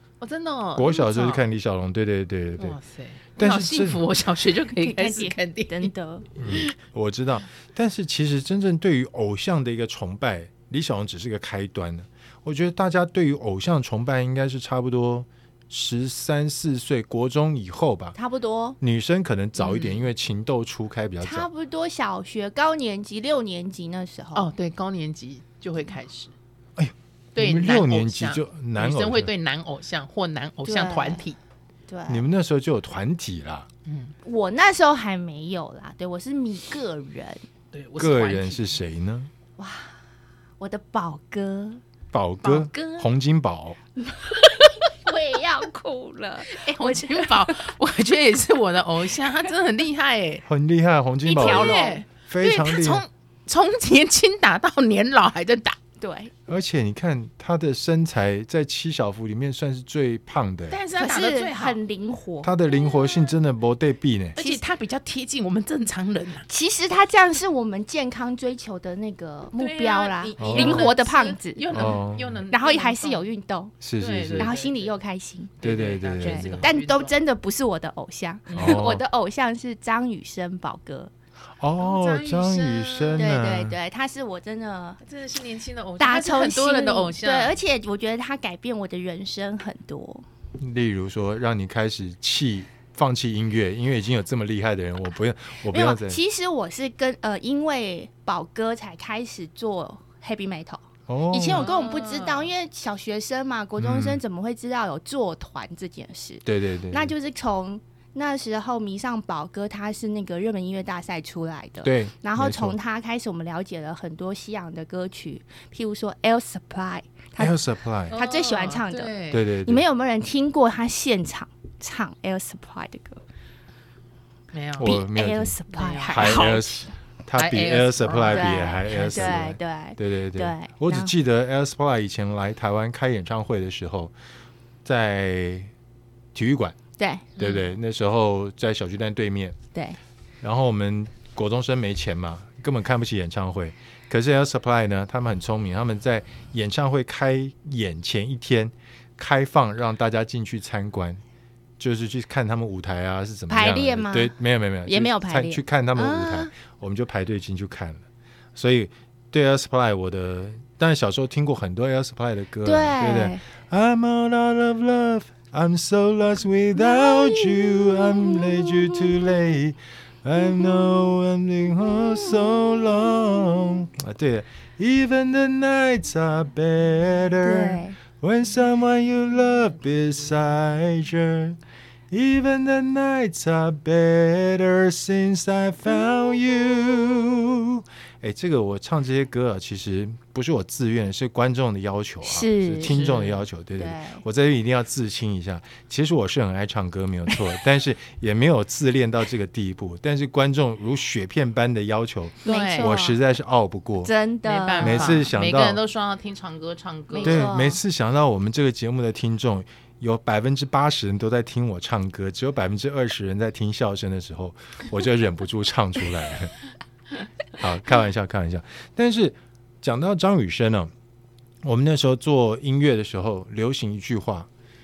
我真的哦国小的时候那就。么看李小龙，对对对对早对哇，塞，但你好是幸这福，我小学就可以开始看电真影。的，我知道。但是其实真正对于偶像的一个崇拜，李小龙只是个开端我觉得大家对于偶像崇拜应该是差不多十三四岁国中以后吧，差不多，女生可能早嗯一点，因为情窦初开比较差早。不多小学高年级六年级那时候。哦，对，高年级就会开始。哎呦对，你们男六偶年级像就男女偶生会像，对男偶像或男偶像团体。对，你们那时候就有团体啦。我那时候还没有啦，对我是米个人，对，我是个团人体是谁呢？我的宝 哥，宝哥，宝哥洪金宝。我也要哭 了。哎，洪金 宝，我觉得也是我的偶像，他真的很厉害哎，很厉害，洪金宝一条对龙，非常因为他厉害。从从年轻打到年老还在打，对，而且你看他的身材在七小福里面算是最胖的，但是他可打的是最好，很灵活。他的灵活性真的没得比呢。而且他比较贴近我们正常人啊。其实他这样是我们健康追求的那个目标啦对啊，你灵活的胖子，又哦能又能，然后还是有运动，是是对是然，后心里又开心。对对对对对对对对对。但都真的不是我的偶像，哦我的偶像是张雨生宝哥。哦，张雨生对对啊，对，他是我真的 真的是年轻的偶像，打他是从很多人的心里偶像，对，而且我觉得他改变我的人生很多。例如说让你开始弃放弃音乐，因为已经有这么厉害的人，我不用我不没有要，再其实我是跟呃，因为宝哥才开始做 heavy metal。哦以前我根本不知道，哦因为小学生嘛，国中生嗯怎么会知道有做团这件事？对对对，那就是从那时候迷上宝哥，他是那个热门音乐大赛出来的。对，然后没错从他开始，我们了解了很多西洋的歌曲，譬如说 Air Supply，他还有 Supply，他最喜欢唱的哦对对对，对你们有没有人听过他现场唱 Air Supply 的歌？没有我比没有 Air 听 Supply 还还好。 Air，他比还 Air Air Supply 比对还 Air 对 Supply。对，对对对，对我只然后记得 Air Supply 以前来台湾开演唱会的时候，在体育馆，对对不对？那时候在小巨蛋对面，对，然后我们国中生没钱嘛，根本看不起演唱会。可是 Air Supply 呢，他们很聪明，他们在演唱会开演前一天开放让大家进去参观。就是去看他们舞台啊，是怎么样的排列吗对，没有没有没有，也没有去排参列去看他们舞台，啊我们就排队进去看了。所以对 Air Supply，我的，但小时候听过很多 Air Supply 的歌啊，对不对？I'm all out of love. I'm so lost without you. I'm late, you too late. I know I'm been home so long. 啊，对， Even the nights are better 对， when someone you love beside you. Even the nights are better since I found you。哎，这个我唱这些歌啊，其实不是我自愿，是观众的要求啊，是听众的是要求，对对对对。我在这里一定要自清一下，其实我是很爱唱歌，没有错，但是也没有自恋到这个地步。但是观众如雪片般的要求，对没错，我实在是熬不过。真的没办法，每次想每到个人都说要听唱歌，唱歌没。对错，每次想到我们这个节目的听众，有百分之八十人都在听我唱歌，只有百分之二十人在听笑声的时候，我就忍不住唱出 来了。好，开玩笑，开玩笑。但是讲到张雨生呢、啊我们那时候做音乐的时候，流行一句话，